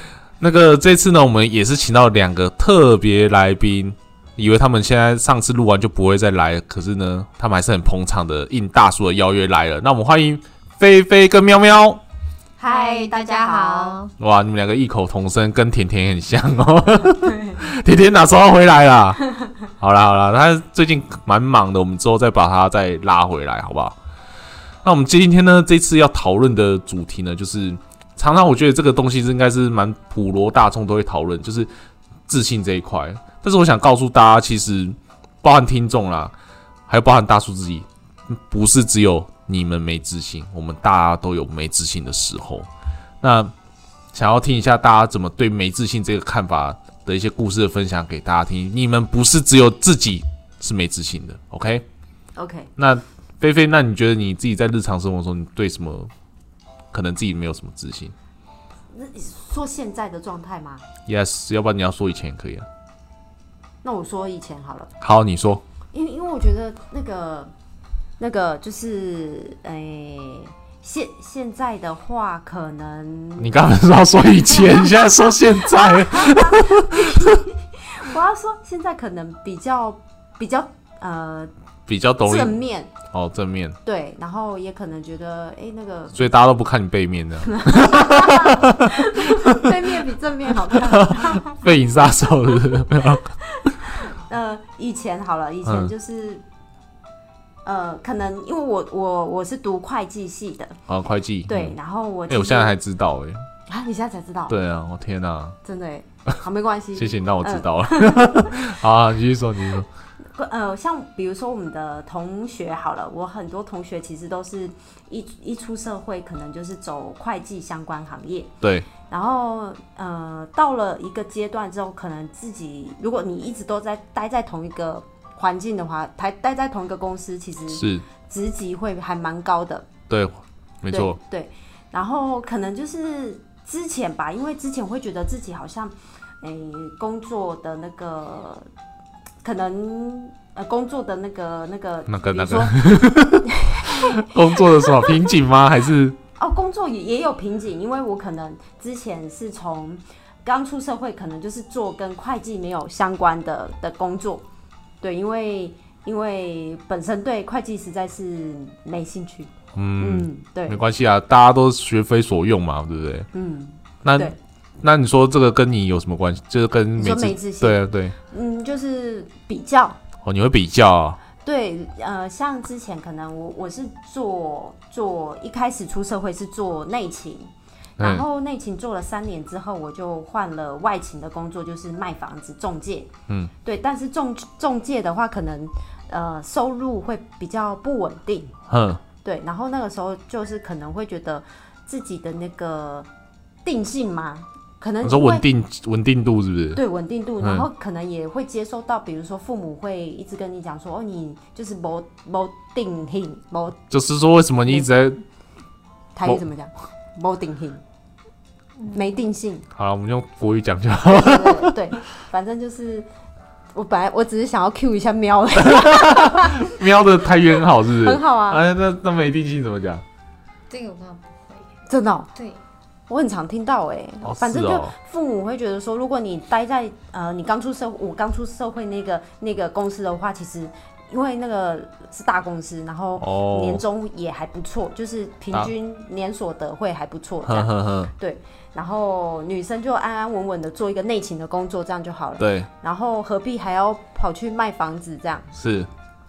那个这次呢，我们也是请到两个特别来宾，以为他们现在上次录完就不会再来了，可是呢，他们还是很捧场的，应大叔的邀约来了。那我们欢迎菲菲跟喵喵。嗨，大家好。哇，你们两个异口同声，跟甜甜很像哦。 甜甜哪时候回来啦？好啦好啦，她最近蛮忙的，我们之后再把她再拉回来，好不好？那我们今天呢，这次要讨论的主题呢，就是常常我觉得这个东西是应该是蛮普罗大众都会讨论，就是自信这一块。但是我想告诉大家，其实包含听众啦，还有包含大叔自己，不是只有你们没自信，我们大家都有没自信的时候。那想要听一下大家怎么对没自信这个看法的一些故事的分享给大家听。你们不是只有自己是没自信的，OK？ OK，那菲菲，那你觉得你自己在日常生活中，你对什么可能自己没有什么自信说现在的状态吗？ ？Yes，要不然你要说以前也可以啊。那我说以前好了，好，你说因为因为我觉得那个那个就是诶、现现在的话，可能你刚刚是要说以前，你现在说现 在，我要说现在可能比较比较呃比较懂正面哦正面，对，然后也可能觉得诶、那个所以大家都不看你背面 的背面比正面好 看。背影杀手是不是 呃，以前好了，以前嗯就是、呃，可能因为我我我是读会计系的，哦，会计。对，嗯，然后我哎、其我实现在还知道哎、啊，你现在才知道，对啊，我天哪、真的耶，好，没关 系。谢谢你让我知道了。嗯 好啊，你继续说，你继续说。呃，像比如说我们的同学好了，我很多同学其实都是一一出社会，可能就是走会计相关行业，对，然后呃，到了一个阶段之后，可能自己如果你一直都在待在同一个环境的话，待待在同一个公司，其实是，职级会还蛮高的。对，没错，对。对，然后可能就是之前吧，因为之前会觉得自己好像，诶、工作的那个可能。呃，工作的那个、那个、那个比如那说个工作的什么瓶颈吗？还是哦，工作也也有瓶颈，因为我可能之前是从刚出社会，可能就是做跟会计没有相关的的工作，对，因为因为本身对会计实在是没兴趣，嗯，嗯，对没，关系啊，大家都学非所用嘛，对不对？嗯，那对那你说这个跟你有什么关系？就是跟你说每次没自信，对啊对嗯，就是比较，哦，你会比较啊，对，呃，像之前可能我我是做做一开始出社会是做内勤，然嗯后内勤做了三年之后，我就换了外勤的工作，就是卖房子中介。嗯，对，但是中中介的话，可能呃收入会比较不稳定。哼，对，然后那个时候就是可能会觉得自己的那个定性嘛，可能你说因为稳定稳定度是不是？对稳定度，嗯然后可能也会接收到，比如说父母会一直跟你讲说，哦，你就是某某定性，某就是说为什么你一直在，台语怎么讲？某定性，没定性 好了，我们用国语讲就好。对对对对，反正就是我本来我只是想要 Q 一下喵而已，喵的台语很好是不很是？好啊，哎，那那没定性怎么讲？这个我倒不会。真的哦、对，我很常听到哎、哦反正是就哦父母会觉得说，如果你待在呃你刚出社我刚出社会那个那个公司的话，其实因为那个是大公司，然后年哦，啊终也还不错，就是平均年所得会还不错这哼样。哼哼，然后女生就安安稳稳的做一个内勤的工作，这样就好了。对，然后何必还要跑去卖房子这样？是